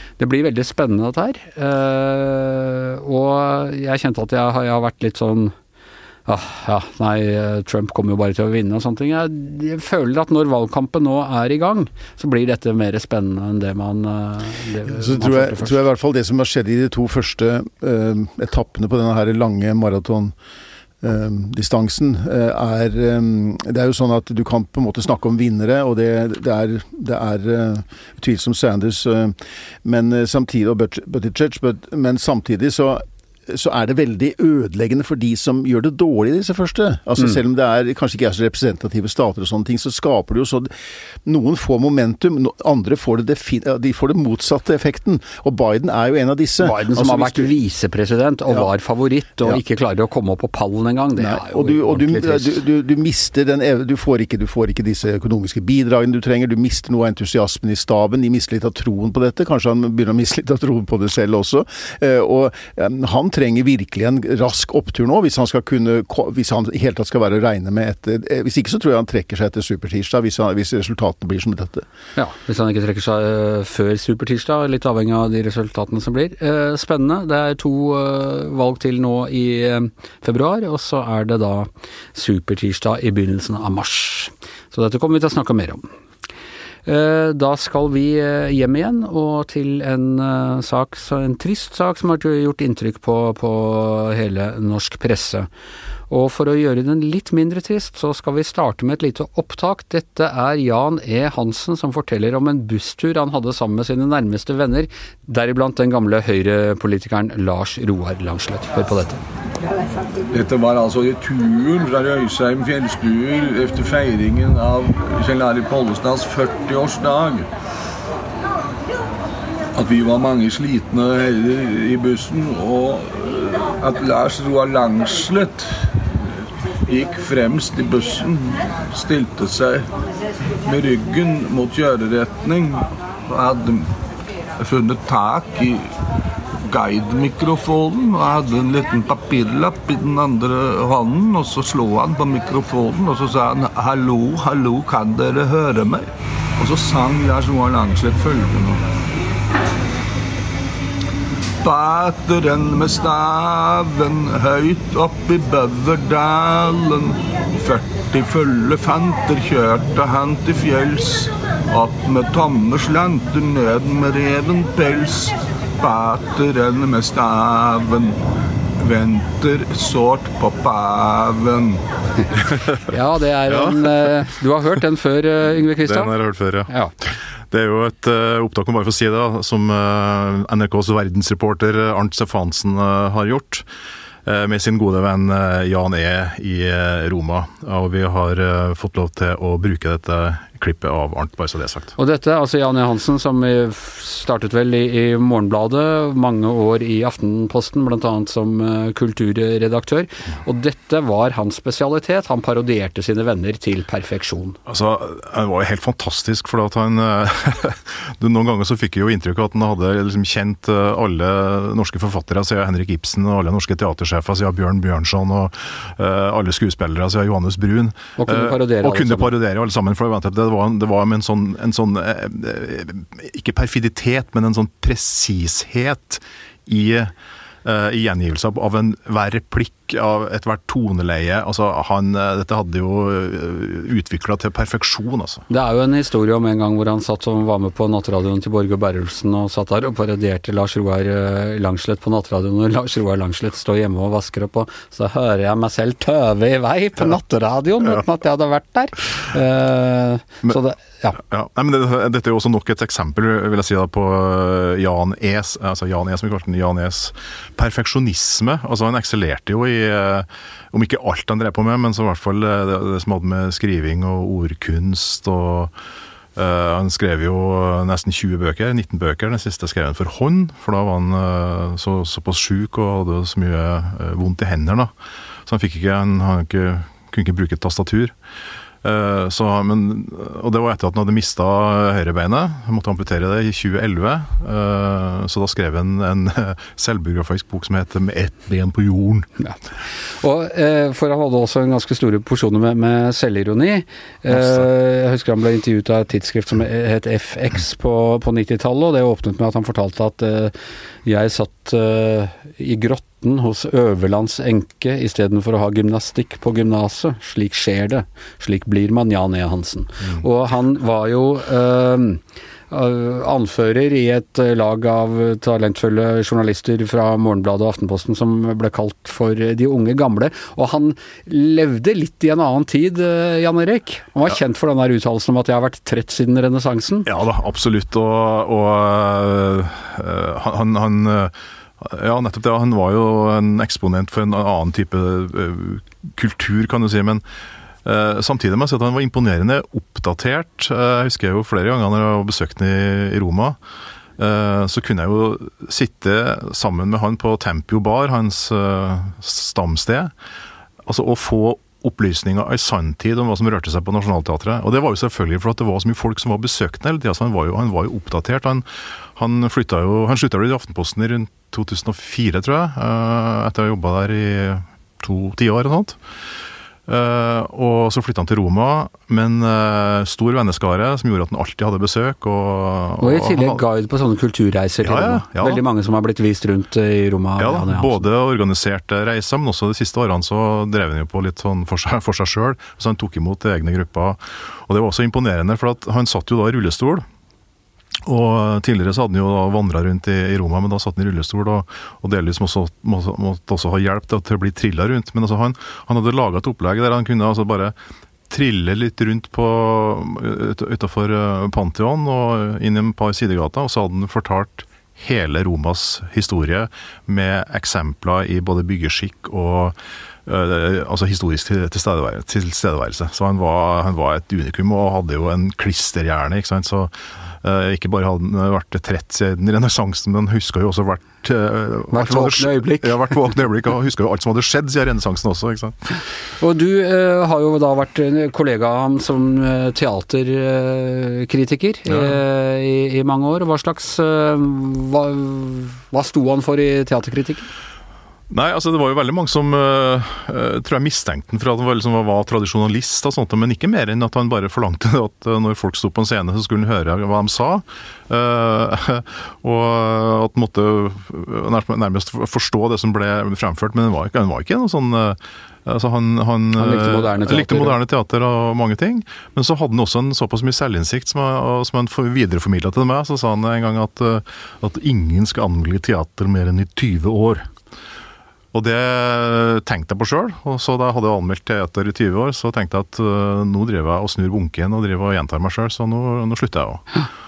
det blir veldig spennende dette her. og jeg kjente at jeg, jeg har vært litt sånn ah, ja, nei, Trump kommer jo bare til å vinne og sånne ting. Jeg, føler at når valgkampen nå er i gang, så blir dette mer spennende enn det man eh, det, Så man tror, jeg, tror jeg i hvert fall det som har skjedd i de to første uh, etappene på denne her lange maraton Uh, distansen uh, er um, Det er jo sånn at du kan på en måte snakke om vinnere, og det, det er, det er utvilsomt Sanders, men samtidig, og Buttigieg, but, men samtidig så så er det veldig ødeleggende for de som gjør det dårlig i disse første. Altså mm. Selv om det er, kanskje ikke er så representative stater og sånne ting, så skaper det jo så Noen får momentum, andre får det, de får det motsatte effekten. Og Biden er jo en av disse. Biden som altså, har vært visepresident og ja. var favoritt og ja. ikke klarer å komme opp på pallen engang. Det Nei, er jo og du, og du, du, du, mister den du får, ikke, du får ikke disse økonomiske bidragene du trenger. Du mister noe av entusiasmen i staben. De mister litt av troen på dette. Kanskje han begynner å miste litt av troen på det selv også. Eh, og han trenger virkelig en rask opptur nå, hvis han skal kunne Hvis han i hele tatt skal være å regne med etter eh, Hvis ikke så tror jeg han trekker seg etter supertirsdag, hvis, hvis resultatene blir som dette. Ja, hvis han ikke trekker seg uh, før supertirsdag, litt avhengig av de resultatene som blir. Uh, spennende. Det er to uh, valg til nå i februar, og så er det da supertirsdag i begynnelsen av mars. Så dette kommer vi til å snakke mer om. Eh, da skal vi eh, hjem igjen, og til en eh, sak, en trist sak som har gjort inntrykk på, på hele norsk presse. Og for å gjøre den litt mindre trist, så skal vi starte med et lite opptak. Dette er Jan E. Hansen som forteller om en busstur han hadde sammen med sine nærmeste venner, deriblant den gamle Høyre-politikeren Lars Roar Langslett. Hør på dette. Dette var altså returen fra Røysheim fjellstuer etter feiringen av Kjell Arild Pollestads 40-årsdag. At vi var mange slitne herrer i bussen, og at Lars Roar Langslett gikk fremst i bussen, stilte seg med ryggen mot kjøreretning og hadde funnet tak i guidemikrofonen og hadde en liten papirlapp i den andre hånden. Og så slo han på mikrofonen og så sa han 'Hallo, hallo, kan dere høre meg?' Og så sang Lars Johan Langslett følgende Bateren med staven høyt oppi Bøverdalen. 40 fulle fanter kjørte han til fjells. Opp med tomme slanter, ned med reven pels. Bateren med staven venter sårt på paven. ja, det er en ja. en du har hørt den før, eh, Yngve Kristian? Den har jeg hørt før, ja. ja. Det er jo et uh, opptak, bare for å si det, som uh, NRKs verdensreporter Arnt Stefansen uh, har gjort. eh, med sin gode venn eh, Jan E. i eh, Roma. Og vi har eh, fått lov til å bruke dette klippet av Arnt, bare så det er sagt. Og dette, altså Jan E. Hansen, som startet vel i, i Morgenbladet, mange år i Aftenposten, bl.a. som eh, kulturredaktør. Og dette var hans spesialitet. Han parodierte sine venner til perfeksjon. Altså, Han var jo helt fantastisk, for at han eh, Noen ganger så fikk jeg jo inntrykk av at han hadde liksom kjent eh, alle norske forfattere siden Henrik Ibsen, og alle norske teatersjefer siden Bjørn Bjørnson, og alle skuespillere siden Johannes Brun. Og kunne parodiere og alle kunne sammen. parodiere alle sammen. for det var, det var med en sånn, en sånn eh, eh, Ikke perfiditet, men en sånn presishet i, i gjengivelse av- enhver replikk, av ethvert toneleie. Altså, han, eh, dette hadde jo utvikla til perfeksjon, altså. Det er jo en historie om en gang hvor han satt som var med på nattradioen til Borge Berrulsen og satt der og parodierte Lars Roar eh, Langslett på nattradioen, og Lars Roar Langslett står hjemme og vasker opp, og så hører jeg meg selv tøve i vei på nattradioen uten at jeg hadde vært der. Eh, så det, ja. Ja, nei, men det, Dette er jo også nok et eksempel vil jeg si da, på øh, Jan Es, altså Jan Es, som vi kalte Jan Es perfeksjonisme. Altså Han eksellerte jo i, øh, om ikke alt han drev på med, men så i hvert fall øh, det, det som hadde med skriving og ordkunst og Uh, Han skrev jo nesten 20 bøker, 19 bøker. Den siste skrev han for hånd, for da var han uh, så, såpass sjuk og hadde så mye uh, vondt i hendene. Så han fikk ikke, han, han ikke, kunne ikke bruke et tastatur. Eh, Så, men, og det var etter at han hadde mista høyrebeinet. Han måtte amputere det i 2011. Eh, Så da skrev han en selvbiografisk bok som heter 'Med ett ben på jorden'. Ja. Og eh, For han hadde også en ganske store porsjoner med, med selvironi. Jeg husker han ble intervjuet av et tidsskrift som het FX på, på 90-tallet, og det åpnet med at han fortalte at jeg satt eh, i grotten hos Øverlands enke istedenfor å ha gymnastikk på gymnaset. Slik skjer det. Slik blir man Jan E. Hansen. Og han var jo eh, anfører i et eh, lag av talentfulle journalister fra Morgenbladet og Aftenposten som ble kalt for de unge gamle. Og han levde litt i en annen tid, eh, Jan Erik. Han var kjent for den der uttalelsen om at jeg har vært trett siden renessansen. Ja da, absolutt. Og, og øh, han, han øh, Ja, nettopp det. Han var jo en eksponent for en annen type kultur, kan du si. men Eh, samtidig må jeg si at han var imponerende oppdatert. Eh, jeg husker jo flere ganger når jeg besøkte besøkt ham i, Roma. eh, så kunne jeg jo sitte sammen med han på Tempio Bar, hans eh, stamsted, altså å få opplysninger i sanntid om hva som rørte seg på Nationaltheatret. Og det var jo selvfølgelig for at det var så mye folk som var besøkende hele tida, han var jo, han var jo oppdatert. Han, han jo Han slutta jo i Aftenposten i rundt 2004, tror jeg, eh, etter å ha jobba der i to tiår eller noe sånt. Eh, og så flytta han til Roma, men eh, stor venneskare som gjorde at han alltid hadde besøk. Og, Og i tillegg guide på sånne kulturreiser til Ja, ja, ja. Veldig mange som har blitt vist rundt eh, i Roma. Ja, både organiserte reiser, men også de siste årene så drev han jo på litt sånn for seg, sjøl. Så han tok imot egne grupper. Og det var også imponerende, for han satt jo da i rullestol. Og Tidligere så hadde han jo vandra rundt i, i Roma, men da satt han i rullestol og, og delvis måtte, måtte, også ha hjelp til, å bli trilla rundt. Men altså han, han hadde laga et opplegg der han kunne altså bare trille litt rundt på ut- utafor eh, Pantheon og inn i et par sidegater, og så hadde han fortalt hele Romas historie med eksempler i både byggeskikk og altså historisk til- tilstedevær- tilstedeværelse. Så han var, han var et unikum og hadde jo en klisterhjerne. ikke sant? Så eh, ikke bare hadde han vært trett siden renessansen, men han huska jo også hvert eh, alt våkne øyeblikk. Ja, hvert våkne øyeblikk. Og huska jo alt som hadde skjedd siden renessansen også. ikke sant? Og du eh, har jo da vært kollega av ham som eh, teaterkritiker Ja. eh, i, i mange år. Hva slags eh, hva, hva sto han for i teaterkritikken? Nei, altså det var jo veldig mange som øh, tror jeg mistenkte den for at han var, liksom, var tradisjonalist, og sånt, men ikke mer enn at han bare forlangte at øh, når folk sto på en scene, så skulle han høre hva de sa. Uh, og at han måtte nærmest forstå det som ble fremført, men han var ikke, han var ikke noe sånn uh, Altså han, han, Han likte moderne teater, likte moderne teater og mange ting. Men så hadde han også en såpass mye selvinnsikt som, som han videreformidla til meg. Så sa han en gang at, at ingen skal anmelde teater mer enn i 20 år. Og det tenkte jeg på sjøl. Så da jeg hadde anmeldt teater i 20 år, så tenkte jeg at øh, nå driver jeg og snur bunken og driver og gjentar meg sjøl, så nå, nå slutter jeg òg.